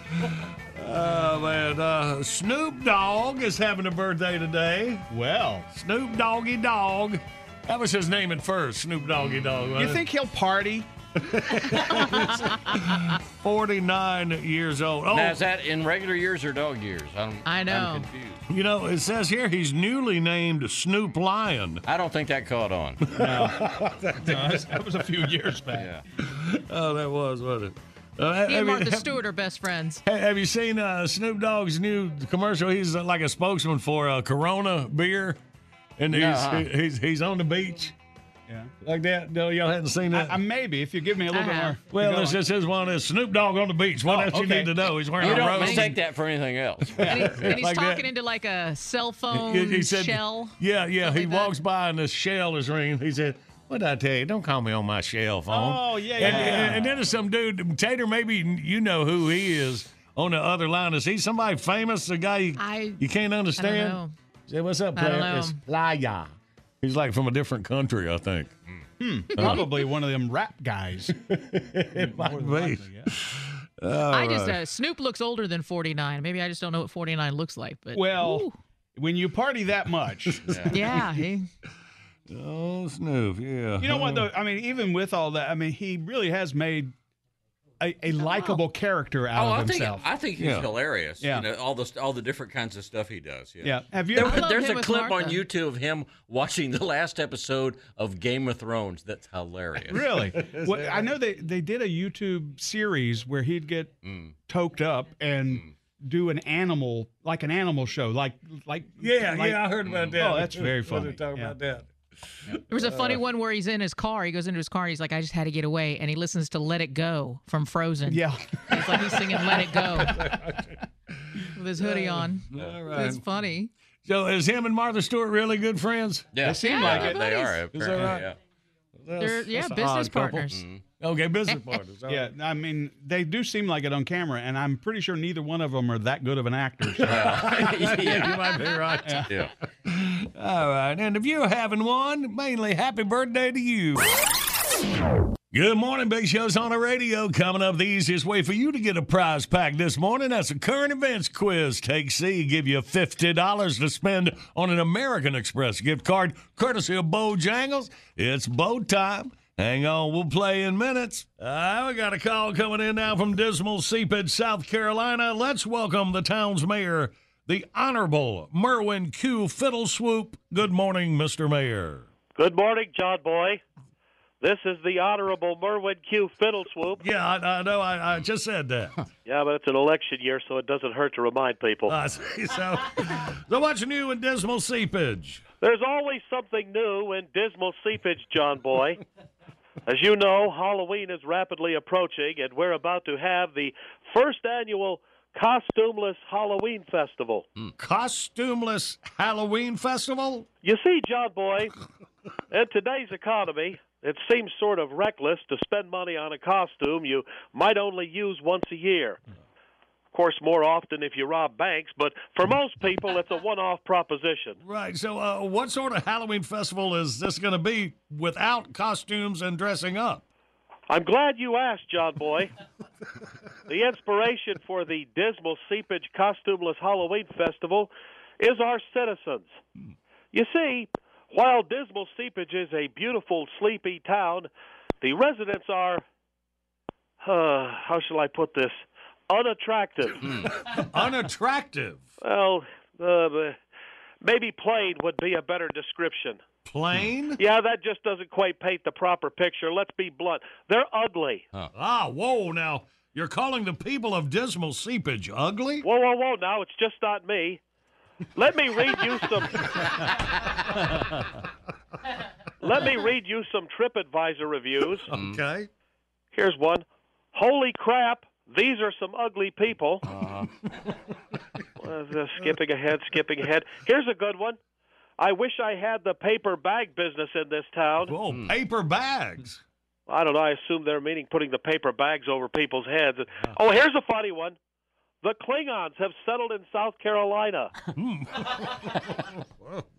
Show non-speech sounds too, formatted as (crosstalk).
Oh, man. Uh, Snoop Dogg is having a birthday today. Well, Snoop Doggy Dog. That was his name at first, Snoop Doggy Dog. you think he'll party? (laughs) 49 years old. Oh, Now, is that in regular years or dog years? I'm, I know. I'm confused. you know, it says here he's newly named Snoop Lion. I don't think that caught on. (laughs) that was a few years back. Yeah. Oh, that was, wasn't it? Uh, He have, and you, Martha have- Stewart are best friends. have you seen uh, Snoop Dogg's new commercial? He's uh, like a spokesman for uh, Corona beer, and he's, No, huh? he's he's on the beach Yeah. like that. No, y'all hadn't seen that. I, I maybe if you give me a little I bit have. more. well, Go this on. is his one. Is Snoop Dogg on the beach? What Oh, else you need to know? He's wearing You a don't rose. mistake that for anything else. (laughs) And, he, and he's Like that. talking into like a cell phone He- he said- shell. Yeah, yeah. He Something like that. walks by and the shell is ringing. He said, "What did I tell you? Don't call me on my shell phone." Oh, yeah, And, yeah, and, yeah. and then there's some dude, Tater. Maybe you know who he is on the other line. Is he somebody famous? A guy you, I- you can't understand? know. Say, what's up, I don't player? know. It's Laya. He's like from a different country, I think. Hmm. Hmm. Uh-huh. Probably one of them rap guys. (laughs) it might be. likely, yeah. I just uh, Snoop looks older than 49. Maybe I just don't know what 49 looks like. But Well, ooh, when you party that much, (laughs) yeah, he, Oh, Snoop, yeah. You know what though? I mean, even with all that, I mean, he really has made a, a likable character out oh, of I think himself. I think he's Yeah. hilarious. Yeah. You know, all the all the different kinds of stuff he does. Yeah. Yeah. Have you There- ever- (laughs) love there's him a with clip on Martha. YouTube of him watching the last episode of Game of Thrones. That's hilarious. Really? (laughs) well, I know they, they did a YouTube series where he'd get Mm. toked up and do an animal like an animal show, like like Yeah, like- yeah, I heard about that. Oh, that's very (laughs) Wasn't funny. talking Yeah. about that. There was a funny one where he's in his car. He goes into his car. And he's like, I just had to get away, and he listens to "Let It Go" from Frozen. Yeah, it's like he's singing "Let It Go" (laughs) with his hoodie on. All right. It's funny. So is him and Martha Stewart really good friends? Yeah. They seem like it. They are. Is that right? yeah. They're yeah, That's an business odd couple. Mm-hmm. Partners. Okay, business partners. all Yeah, right. I mean, they do seem like it on camera, and I'm pretty sure neither one of them are that good of an actor. so- yeah, (laughs) you might be right. Yeah. (laughs) All right, and if you're having one, mainly happy birthday to you. Good morning, Big Show's on the radio. Coming up, the easiest way for you to get a prize pack this morning. That's a current events quiz. Take C, give you $50 to spend on an American Express gift card, courtesy of Bojangles. It's bow time. Hang on, we'll play in minutes. Uh, we got a call coming in now from Dismal Seepage, South Carolina. Let's welcome the town's mayor, the Honorable Merwin Q. Fiddle Swoop. Good morning, Mr. Mayor. Good morning, John Boy. This is the Honorable Merwin Q. Fiddle Swoop. Yeah, I, I know. I, I just said that. (laughs) Yeah, but it's an election year, so it doesn't hurt to remind people. I see. So, so what's new in Dismal Seepage? There's always something new in dismal seepage, John Boy. (laughs) As you know, Halloween is rapidly approaching, and we're about to have the first annual Costumeless Halloween Festival. Hmm. Costumeless Halloween Festival? You see, John Boy, (laughs) in today's economy, it seems sort of reckless to spend money on a costume you might only use once a year. Of course, more often if you rob banks, but for most people, it's a one off proposition. Right. So, uh, what sort of Halloween festival is this going to be without costumes and dressing up? I'm glad you asked, John Boy. (laughs) the inspiration for the Dismal Seepage Costumeless Halloween Festival is our citizens. You see, while Dismal Seepage is a beautiful, sleepy town, the residents are, uh, how shall I put this, unattractive. Unattractive. Well, uh, maybe plain would be a better description. Plain? Yeah, that just doesn't quite paint the proper picture. Let's be blunt. They're ugly. Ah, whoa! Now you're calling the people of Dismal Seepage ugly? Whoa, whoa, whoa! Now it's just not me. Let me read you some. (laughs) Let me read you some TripAdvisor reviews. Okay. Here's one. Holy crap! These are some ugly people. (laughs) Uh-huh. (laughs) Uh, skipping ahead, skipping ahead. Here's a good one. I wish I had the paper bag business in this town. Whoa, paper bags. I don't know. I assume they're meaning putting the paper bags over people's heads. Oh, here's a funny one. The Klingons have settled in South Carolina. (laughs)